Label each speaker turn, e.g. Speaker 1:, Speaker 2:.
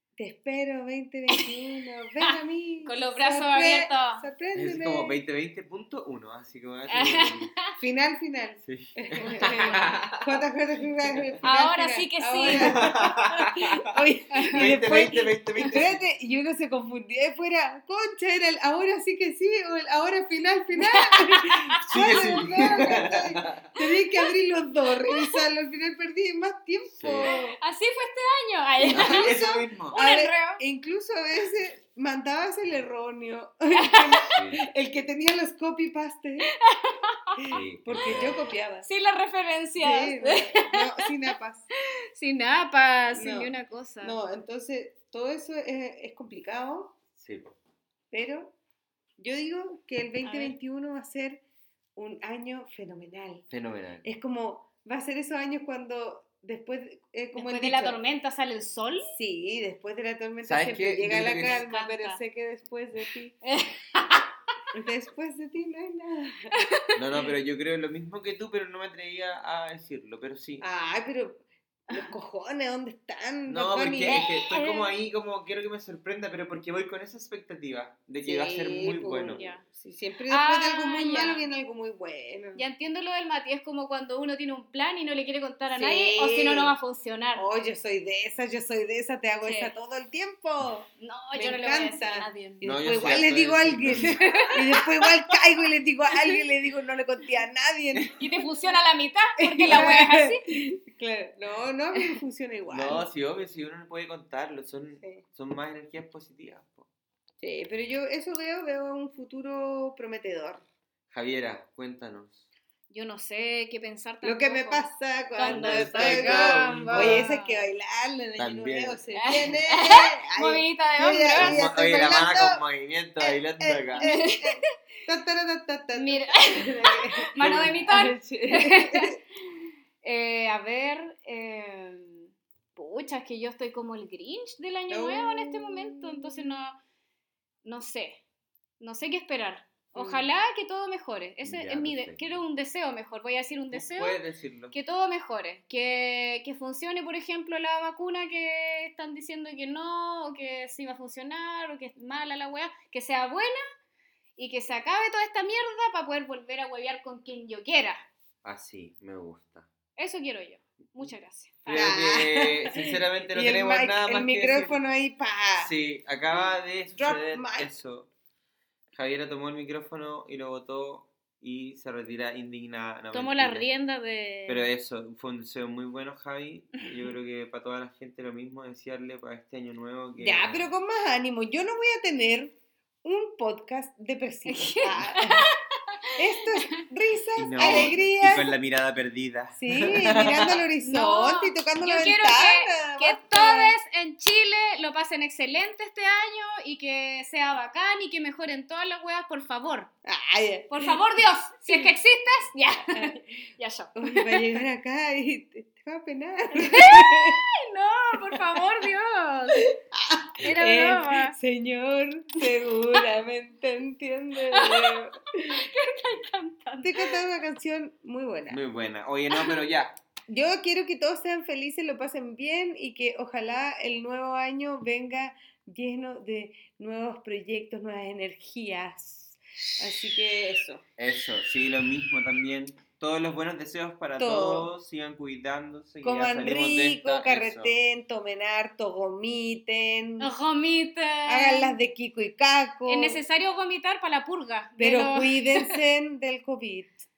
Speaker 1: te espero 2021. Ven a mí.
Speaker 2: Con los brazos
Speaker 1: sorpre-
Speaker 2: abiertos.
Speaker 3: Es
Speaker 1: Sorpréndeme.
Speaker 3: como 2020.1, así que voy a decir-
Speaker 1: Final, final.
Speaker 3: Sí.
Speaker 1: Jota, Jota, final,
Speaker 2: Ahora
Speaker 1: final.
Speaker 2: sí que sí.
Speaker 1: Oye, y
Speaker 3: 20,
Speaker 1: después-
Speaker 3: 20, 20, 20.
Speaker 1: Espérate, y uno se confundía. Fuera, concha, era el ahora sí que sí o el ahora final, final.
Speaker 3: Sí que sí.
Speaker 1: Claro, claro, Tenía que abrir los dos, revisarlo. Al final perdí más tiempo.
Speaker 3: Sí.
Speaker 2: Así fue este año. Ay,
Speaker 3: Eso mismo.
Speaker 2: un
Speaker 1: A ver,
Speaker 2: enreo.
Speaker 1: E Incluso a veces mandabas el erróneo,
Speaker 3: Sí,
Speaker 1: el que tenía los copy-pastes,
Speaker 3: sí.
Speaker 1: porque yo copiaba.
Speaker 2: Sin las referencias.
Speaker 1: Sí, no, no, sin apas.
Speaker 2: Sin nada, sin
Speaker 1: No.
Speaker 2: ni una cosa.
Speaker 1: No, entonces todo eso es, es complicado,
Speaker 3: Sí, po.
Speaker 1: pero yo digo que el 2021 va a ser un año fenomenal.
Speaker 3: fenomenal.
Speaker 1: Es como, va a ser esos años cuando después, eh, como
Speaker 2: Después
Speaker 1: el
Speaker 2: de la
Speaker 1: dicho,
Speaker 2: tormenta sale el sol.
Speaker 1: Sí, después de la tormenta
Speaker 3: ¿Sabes
Speaker 1: siempre
Speaker 3: qué?
Speaker 1: llega
Speaker 3: Yo
Speaker 1: la
Speaker 3: creo que-
Speaker 1: calma, pero
Speaker 2: Canta. Eh.
Speaker 1: sé que después de ti. después de ti no hay nada.
Speaker 3: No, no, pero yo creo lo mismo que tú, pero no me atrevía a decirlo, pero sí.
Speaker 1: Ay, pero los cojones, ¿dónde están?
Speaker 3: No,
Speaker 1: Bad
Speaker 3: porque
Speaker 1: Bunny?
Speaker 3: es que estoy como ahí, como quiero que me sorprenda, pero porque voy con esa expectativa de que va a ser
Speaker 1: Sí, pues,
Speaker 3: muy
Speaker 1: po.
Speaker 3: bueno.
Speaker 2: Ya.
Speaker 1: Sí, siempre después de algo
Speaker 2: Ah,
Speaker 1: muy
Speaker 2: ya.
Speaker 1: malo viene algo muy bueno.
Speaker 2: Ya entiendo lo del Mati. Es como cuando uno tiene un plan y no le quiere contar a
Speaker 1: Sí.
Speaker 2: nadie, o si no, no va a funcionar.
Speaker 1: Oh, yo soy de esa, yo soy de esa, te hago
Speaker 2: Sí.
Speaker 1: esa todo el tiempo.
Speaker 2: No,
Speaker 1: Me
Speaker 2: yo no le voy a decir
Speaker 1: encanta.
Speaker 2: a nadie.
Speaker 1: Y
Speaker 3: No, yo
Speaker 1: después igual
Speaker 3: soy
Speaker 1: le
Speaker 3: harto de
Speaker 1: digo a alguien.
Speaker 3: decirlo.
Speaker 1: y después igual caigo y le digo a alguien, le digo, no le conté a nadie.
Speaker 2: Y te funciona la mitad porque la wea es así.
Speaker 1: Claro, no, no, pero funciona igual.
Speaker 3: No, sí, obvio, si uno no puede contarlo, son,
Speaker 1: Sí.
Speaker 3: son más energías positivas. po.
Speaker 1: Sí, pero yo eso veo, veo un futuro prometedor.
Speaker 3: Javiera, cuéntanos.
Speaker 2: Yo no sé qué pensar
Speaker 1: Lo que me
Speaker 2: tampoco.
Speaker 1: pasa cuando
Speaker 2: Cuando
Speaker 1: estoy
Speaker 3: estoy
Speaker 1: con...
Speaker 3: con-
Speaker 1: Oye, ese es que bailarlo en el año
Speaker 3: También.
Speaker 1: nuevo se viene. Ay,
Speaker 2: Movidita de
Speaker 1: Yo ya-
Speaker 2: hombro.
Speaker 1: Ahí ya estoy
Speaker 3: Oye, la mano
Speaker 1: bailando.
Speaker 3: con movimiento
Speaker 1: Eh,
Speaker 3: bailando
Speaker 1: eh,
Speaker 3: acá.
Speaker 1: eh, eh. Ta, ta, ta, ta, ta,
Speaker 2: Mira,
Speaker 1: ta.
Speaker 2: mano de mitad.
Speaker 1: Sí.
Speaker 2: Eh, a ver, eh, pucha, es que yo estoy como el Grinch del año
Speaker 1: Oh.
Speaker 2: nuevo en este momento, entonces no, no sé, no sé qué esperar. Ojalá que todo mejore. Ese
Speaker 3: Ya,
Speaker 2: es mi de-
Speaker 3: perfecto.
Speaker 2: quiero un deseo mejor. Voy a decir un deseo
Speaker 3: Puedes decirlo.
Speaker 2: que todo mejore, que, que funcione, por ejemplo, la vacuna que están diciendo que no, o que sí va a funcionar, o que es mala la weá, que sea buena y que se acabe toda esta mierda para poder volver a huevear con quien yo quiera.
Speaker 3: Así, Ah, me gusta.
Speaker 2: Eso quiero yo. Muchas gracias. Ah,
Speaker 3: Creo que, sinceramente, no
Speaker 1: Ah. Y el,
Speaker 3: tenemos
Speaker 1: mic-
Speaker 3: nada
Speaker 1: el
Speaker 3: más que decir.
Speaker 1: micrófono ahí pa.
Speaker 3: Sí, acaba de
Speaker 1: Drop
Speaker 3: suceder
Speaker 1: mic.
Speaker 3: eso. Javiera tomó el micrófono y lo botó y se retira indignada. No,
Speaker 2: Tomo la
Speaker 3: mentira.
Speaker 2: rienda de...
Speaker 3: Pero eso, fue un deseo muy bueno, Javi. Yo creo que para toda la gente lo mismo, desearle para este año nuevo que...
Speaker 1: Ya, pero con más ánimo. Yo no voy a tener un podcast depresivo. Ah, Esto es risas,
Speaker 3: Y no,
Speaker 1: alegrías.
Speaker 3: Y con la mirada perdida.
Speaker 1: Sí, mirando al horizonte y tocando
Speaker 2: yo
Speaker 1: la
Speaker 2: quiero
Speaker 1: ventana.
Speaker 2: que
Speaker 1: basta.
Speaker 2: todos en Chile lo pasen excelente este año y que sea bacán y que mejoren todas las weas, por favor.
Speaker 1: Ay,
Speaker 2: Por favor, Dios, si es que existes, ya. ya yo.
Speaker 1: Oye, va a llegar acá y te, te va a penar.
Speaker 2: No, por favor, Dios. Era
Speaker 1: Eh,
Speaker 2: broma.
Speaker 1: Señor, seguramente entiende.
Speaker 2: Cantando.
Speaker 1: Te cantando una canción muy buena.
Speaker 3: Muy buena. Oye, no, pero ya.
Speaker 1: Yo quiero que todos sean felices, lo pasen bien y que ojalá el nuevo año venga lleno de nuevos proyectos, nuevas energías. Así que eso.
Speaker 3: Eso, sí, lo mismo también. Todos los buenos deseos para
Speaker 1: Todo.
Speaker 3: todos. Sigan cuidándose. que ya
Speaker 1: Coman
Speaker 3: salimos de
Speaker 1: rico,
Speaker 3: esta, eso.
Speaker 1: carreten, tomen harto, gomiten,
Speaker 2: Gomiten.
Speaker 1: hagan las de Kiko y Caco,
Speaker 2: Es necesario vomitar para la purga.
Speaker 1: pero
Speaker 2: pero-
Speaker 1: cuídense del COVID.